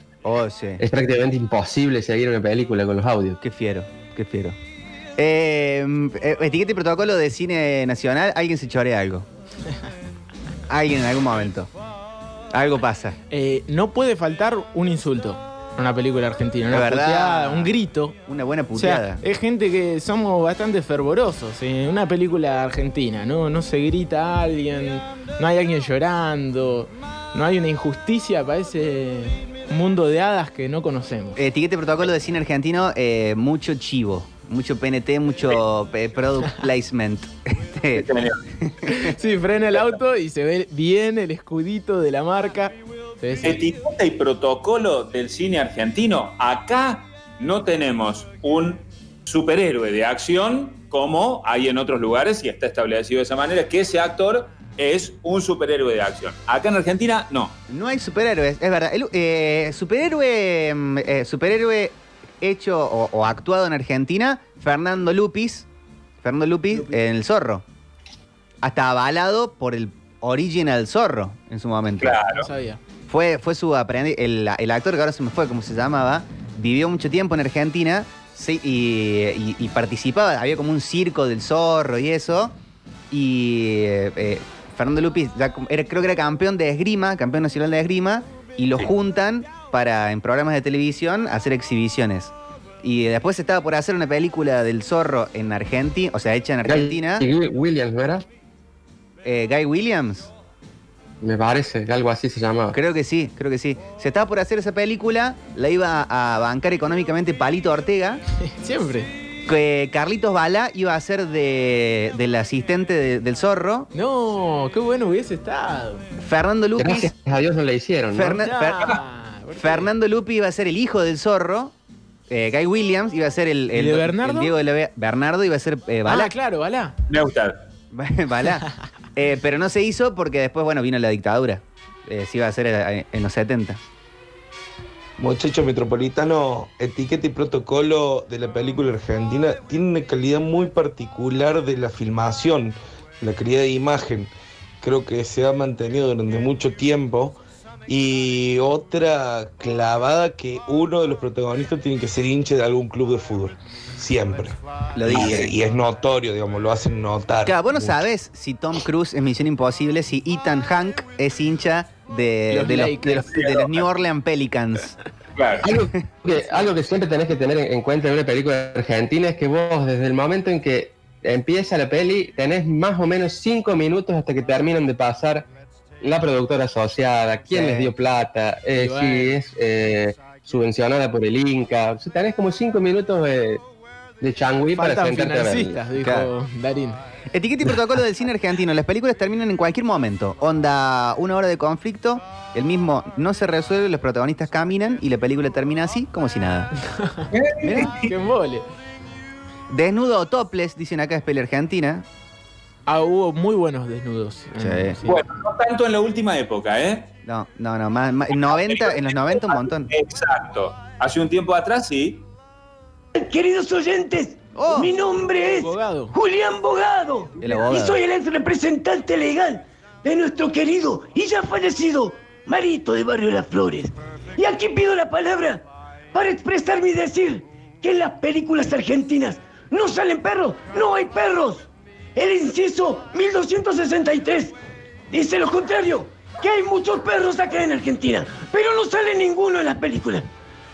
Oh, sí. Eh. Es prácticamente imposible seguir una película con los audios. Qué fiero, qué fiero. Eh, eh, etiqueta y protocolo de cine nacional, alguien se chorea algo. alguien en algún momento. Algo pasa. Eh, no puede faltar un insulto en una película argentina, La una verdad. puteada, un grito. Una buena O sea, puteada. es gente que somos bastante fervorosos. En una película argentina, ¿no? No se grita a alguien, no hay alguien llorando, no hay una injusticia para ese mundo de hadas que no conocemos. Eh, Etiquete protocolo de cine argentino, eh, mucho chivo, mucho PNT, mucho eh, product placement. Este, Sí, frena el auto y se ve bien el escudito de la marca. Se ve ese- Etiqueta y protocolo del cine argentino. Acá no tenemos un superhéroe de acción como hay en otros lugares y está establecido de esa manera que ese actor es un superhéroe de acción. Acá en Argentina no. no hay superhéroes, es verdad. El, eh, superhéroe, mm, eh, superhéroe hecho o, o actuado en Argentina, Fernando Lupis, Fernando Lupis, en El Zorro. Hasta avalado por el original Zorro en su momento. no sabía. Fue, fue su aprendiz, el, el actor que ahora se me fue, como se llamaba, vivió mucho tiempo en Argentina sí, y, y- y participaba, había como un circo del zorro y eso. Y eh, eh, Fernando Lupi ya como- era, creo que era campeón de esgrima, campeón nacional de esgrima, y lo juntan para en programas de televisión hacer exhibiciones. Y después estaba por hacer una película del zorro en Argentina, o sea, hecha en Argentina, Y Williams, ¿no era? eh, Guy Williams. Me parece, algo así se llamaba. Creo que sí, creo que sí. Se estaba por hacer esa película, la iba a a bancar económicamente Palito Ortega, Siempre. que Carlitos Bala iba a ser de, del asistente de- del zorro, No, qué bueno hubiese estado. Fernando Lupi, Gracias a Dios no le hicieron, ¿no? Fernan- Fer- Ya, ¿por qué? Fernando Lupi iba a ser el hijo del zorro, eh, Guy Williams iba a ser el, ¿Y de Bernardo? el Diego de la Vega. Bernardo iba a ser eh, Balá. Ah, claro, Balá. Me gusta. Ah. Balá. Eh, pero no se hizo porque después, bueno, vino la dictadura. Eh, se iba a hacer eh, en los 70. Muchachos metropolitano, etiqueta y protocolo de la película argentina tiene una calidad muy particular de la filmación, la calidad de imagen. Creo que se ha mantenido durante mucho tiempo. Y otra clavada que uno de los protagonistas tiene que ser hincha de algún club de fútbol. Siempre. Lo dije. Y, y es notorio, digamos, lo hacen notar. Claro, vos no Mucho. sabés si Tom Cruise es Misión Imposible, si Ethan Hank es hincha de Los de los, Lakers. de los- de los New Orleans Pelicans. Claro. Algo que, algo que siempre tenés que tener en en cuenta en una película argentina es que vos, desde el momento en que empieza la peli, tenés más o menos cinco minutos hasta que terminan de pasar la productora asociada, quién Sí. les dio plata, eh, Y bueno. si es eh, subvencionada por el Inca. O sea, tenés como cinco minutos de, de changüí para Faltan sentarte a verla. financistas, dijo Claro. Darín. Etiqueta y protocolo del cine argentino. Las películas terminan en cualquier momento. Onda, una hora de conflicto, el mismo no se resuelve, los protagonistas caminan y la película termina así, como si nada. Mirá. ¡Qué embole! Desnudo o topless, dicen acá es peli argentina. Ah, hubo muy buenos desnudos. Sí. Eh, Bueno, no tanto en la última época, ¿eh? No, no, no, más, más- en 90, en los 90 un montón. Exacto. Hace un tiempo atrás sí. Queridos oyentes, Oh. mi nombre es Abogado. Julián Bogado El abogado. y soy el ex representante legal de nuestro querido y ya fallecido Marito de Barrio Las Flores. Y aquí pido la palabra para expresar mi decir que en las películas argentinas no salen perros, no hay perros. El inciso 1263 dice lo contrario, que hay muchos perros acá en Argentina, pero no sale ninguno en las películas.